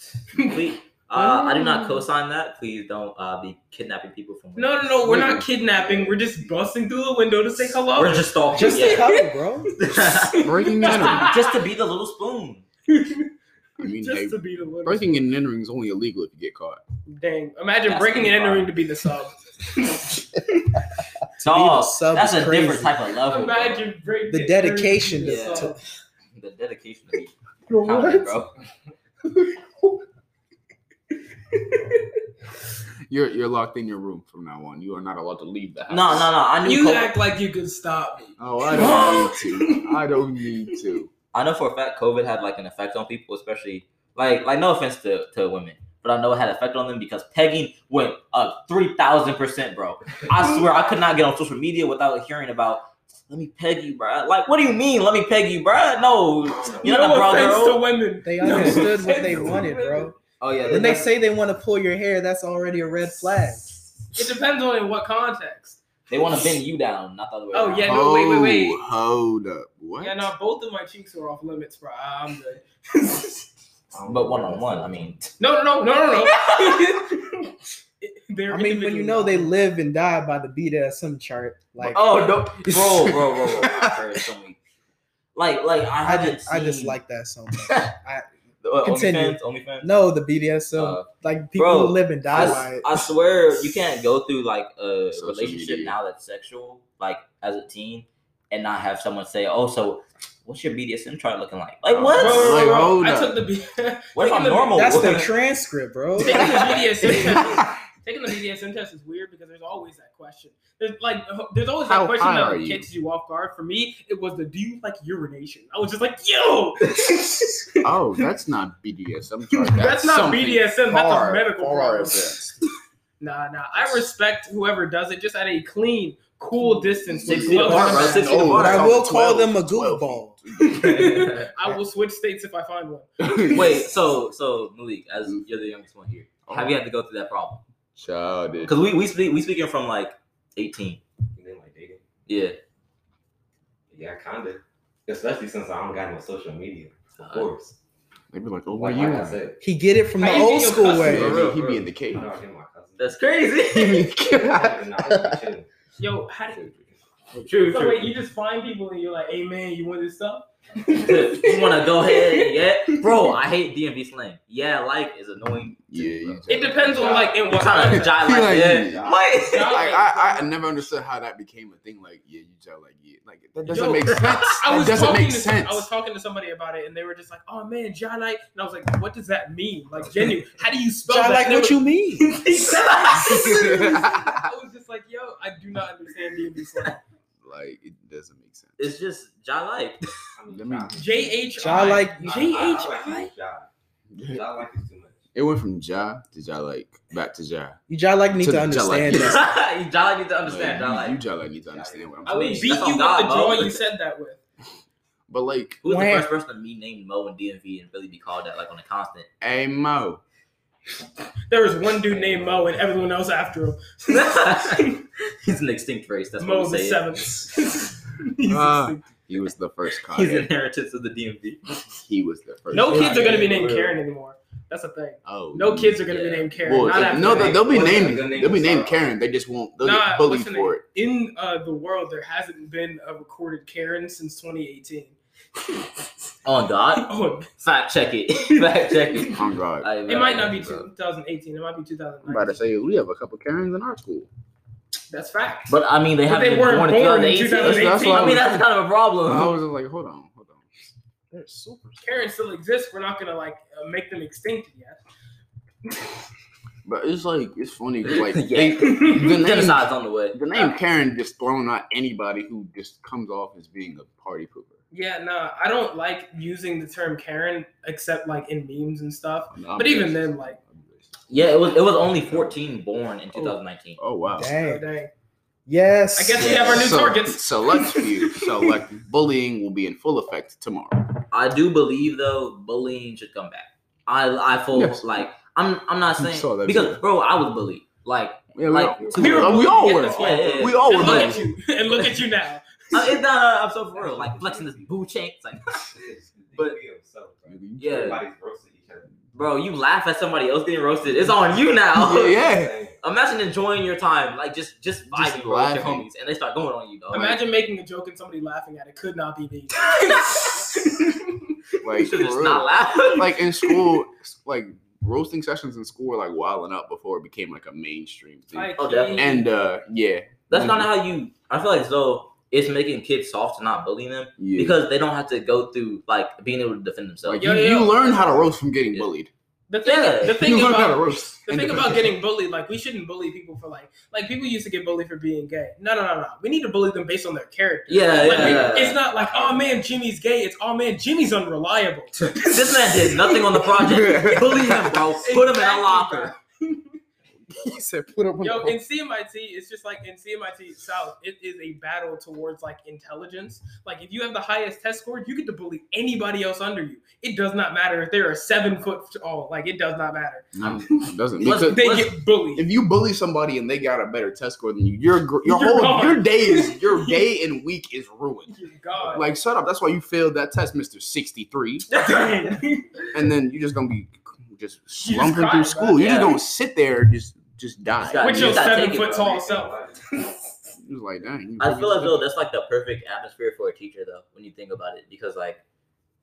Please, uh, I do not co-sign that. Please don't uh, be kidnapping people from. No, no, no. We're not kidnapping. We're just busting through the window to say hello. We're just stalking. just a yeah. couple, bro. breaking and entering. I just to be the little spoon. mean, just hey, to be the little. breaking and entering is only illegal if you get caught. Dang! Imagine That's breaking and gonna be entering to be the sub. Dog, sub that's is a different crazy. type of level. bro. Imagine breaking The dedication Yeah. to, to The dedication to be What? bro. You're you're locked in your room from now on. You are not allowed to leave the house. No, no, no. I knew. You co- act like you could stop me. Oh, I don't need to. I don't need to. I know for a fact COVID had like an effect on people, especially like like no offense to, to women, but I know it had an effect on them because pegging went up three thousand percent, bro. I swear I could not get on social media without hearing about let me peg you, bro. Like, what do you mean? Let me peg you, bro? No, you're no not a bro, offense girl. to women. they No understood what they offense to wanted, women. bro. Oh yeah, When they they, say they want to pull your hair, that's already a red flag. It depends on in what context. they want to bend you down, not the other way. Oh, around. yeah. no, wait, wait, wait. Oh, Hold up. What? Yeah, no, both of my cheeks are off limits, bro. I- I'm good. but one on one, I mean, No, no, no, no, no. They're I mean, when you individual. know they live and die by the BDSM chart, like oh no, bro, bro, bro, bro. I've heard so many. Like, like I I haven't. just, I seen- dislike that so much. Uh, Continue. OnlyFans, OnlyFans. No, the BDSM, Uh, like people bro, who live and I, die by s- it. I swear you can't go through like a Social relationship media. now that's sexual, like as a teen, and not have someone say, "Oh, so what's your BDSM chart looking like? Like Bro, what? bro, Like, bro, hold I up. took the B- what if taking I'm the- normal? That's What- the transcript, bro. taking the BDSM test. Taking the BDSM test is weird because there's always that question. There's like there's always that How question high that are like, you? catches you off guard. For me, it was the do you like urination? I was just like, yo, Oh, that's not BDSM. Sorry, that's, not something BDSM, far, that's a medical far problem. advanced. Nah, nah. I respect whoever does it just at a clean, cool distance. with Six feet gloves apart, on. bro. Six feet No, apart. But I will call 12, them a 12. goofball. I will switch states if I find one. Wait, so so Malik, as you're the youngest one here, have you had to go through that problem? Child, dude. Because we we speak we speaking from like 18. And then like dating. Yeah. Yeah, kinda. Especially since I don't got no social media. Of course. They be like, oh, where Like, you like I at? said, He get it from How the you get old your school customer? Yeah, way. Bro, he- he bro. be in the cave. I know I get my cousin. That's crazy. And I was chilling. Yo, how do true, you, so wait, you just find people and you're like, hey man, you want this stuff? you want to go ahead? Yeah, bro. I hate DMV slang. Yeah, like is annoying. Yeah, you It depends on like in You're what trying to context. jive He like, like, yeah. yeah. What? Like, I, I never understood how that became a thing. Like, yeah, you just like, yeah, like that doesn't Yo, make sense. I That was doesn't talking make to some- sense. I was talking to somebody about it, and they were just like, "Oh man, John Light," and I was like, "What does that mean? Like, genuine? How do you spell John, that?" like And they what were- you mean? I was just like, "Yo, I do not understand DMV slang." like, it doesn't make sense. It's just jive like. I mean, Let me- I- J H John, I. like I- J I- H I like I. his job. His job like is too much. It went from Ja to Ja like back to Ja. you John like need To to the John, like- understand you this. jive like need to understand. Like, Jive you- like. you Ja like need to understand what I'm I saying. will That's beat you on with God, the bro. jaw you said that with. But like, Who's Where? the first person to be named Mo in DMV and really be called that like on a constant? hey Mo, There was one dude named Mo and everyone else after him. He's an extinct race. That's Mo what we the say. seventh. He's Ah. extinct. he was the first He's contact. inheritance of the DMV. He was the first. no kids are gonna be contact. named Karen anymore. That's a thing. Oh, No kids are gonna Yeah. be named Karen. Well, not it- after no, the they- name. they'll be What's named. the name? They'll be named Sorry. Karen. They just won't. They'll Nah, get bullied what's the name? for it. In uh, the world, there hasn't been a recorded Karen since 2018. On God, Oh, fact check it. fact check it. Oh God. I- it might not be bro. 2018. It might be I'm about to 2019. say we have a couple Karens in our school. That's facts. But I mean, they But haven't they been weren't born, born in in 2018. 2018. That's- that's why I mean, that's kind of a problem. I was just like, hold on, hold on. They're super. Karen still exists. We're not gonna like uh, make them extinct yet. But it's like it's funny. 'cause, Like Yeah. they, the name Genocide's on the way. the name Karen just thrown out anybody who just comes off as being a party pooper. Yeah, nah, I don't like using the term Karen except like in memes and stuff. No, I'm But even racist. then, like- I'm racist. Yeah, it was it was only 14 born in 2019. oh wow. So, Dang. dang. Yes. I guess we have our new so, targets. Select few. Select bullying will be in full effect tomorrow. I do believe though bullying should come back. I I feel Yes. like I'm I'm not saying saw that because video. bro I was bullied like Yeah, Like, we all, we were oh, we all bullied, were. yeah, that's why. Yeah, yeah, We all and were. look at bullied. you, and look at you now. I, it's not uh, I'm so for real like flexing this boo chain it's like But- Yeah. everybody's roasting each other. bro you laugh at somebody else getting roasted it's on you now Yeah, yeah. Same. imagine enjoying your time like just just vibing Just bro, with your laughing. homies and they start going on you dog. Imagine making a joke and somebody laughing at it. Could not be me. you Like, should just for not real. laugh like in school, like roasting sessions in school were like wilding up before it became like a mainstream thing. Like, Oh, definitely. and uh, yeah, that's kind of how you I feel like so it's making kids soft and not bullying them yeah. because they don't have to go through like being able to defend themselves like Yo, you, yo, you yo. learn how to roast from getting Yeah. bullied. The thing, Yeah. the thing you learn how to about roast. the thing about getting bullied, like we shouldn't bully people for like like people used to get bullied for being gay. No, no, no, no. We need to bully them based on their character. yeah Like, yeah, yeah. It's not like, oh man, Jimmy's gay. It's oh man, Jimmy's unreliable. This man did nothing on the project. Bully him, bro. Put him in a locker. he said, "Put up." Yo, in CMIT, it's just like in CMIT South, it is a battle towards like intelligence. Like if you have the highest test score, you get to bully anybody else under you. It does not matter if they're a seven foot tall. Like it does not matter. no, it doesn't Let's- because They What's- get bullied. if you bully somebody and they got a better test score than you, your gr- your You're whole gone. your day is your day and week is ruined. You're God. Like, shut up. That's why you failed that test, Mister Sixty Three, Dang. and then you're just gonna be You just just slumping cry, through bro. school. You're Yeah. just gonna sit there, and just just die. gotta- With you your gotta take seven it, foot bro. tall self. It was like, dang. you I really feel as did though that's like the perfect atmosphere for a teacher, though, when you think about it, because like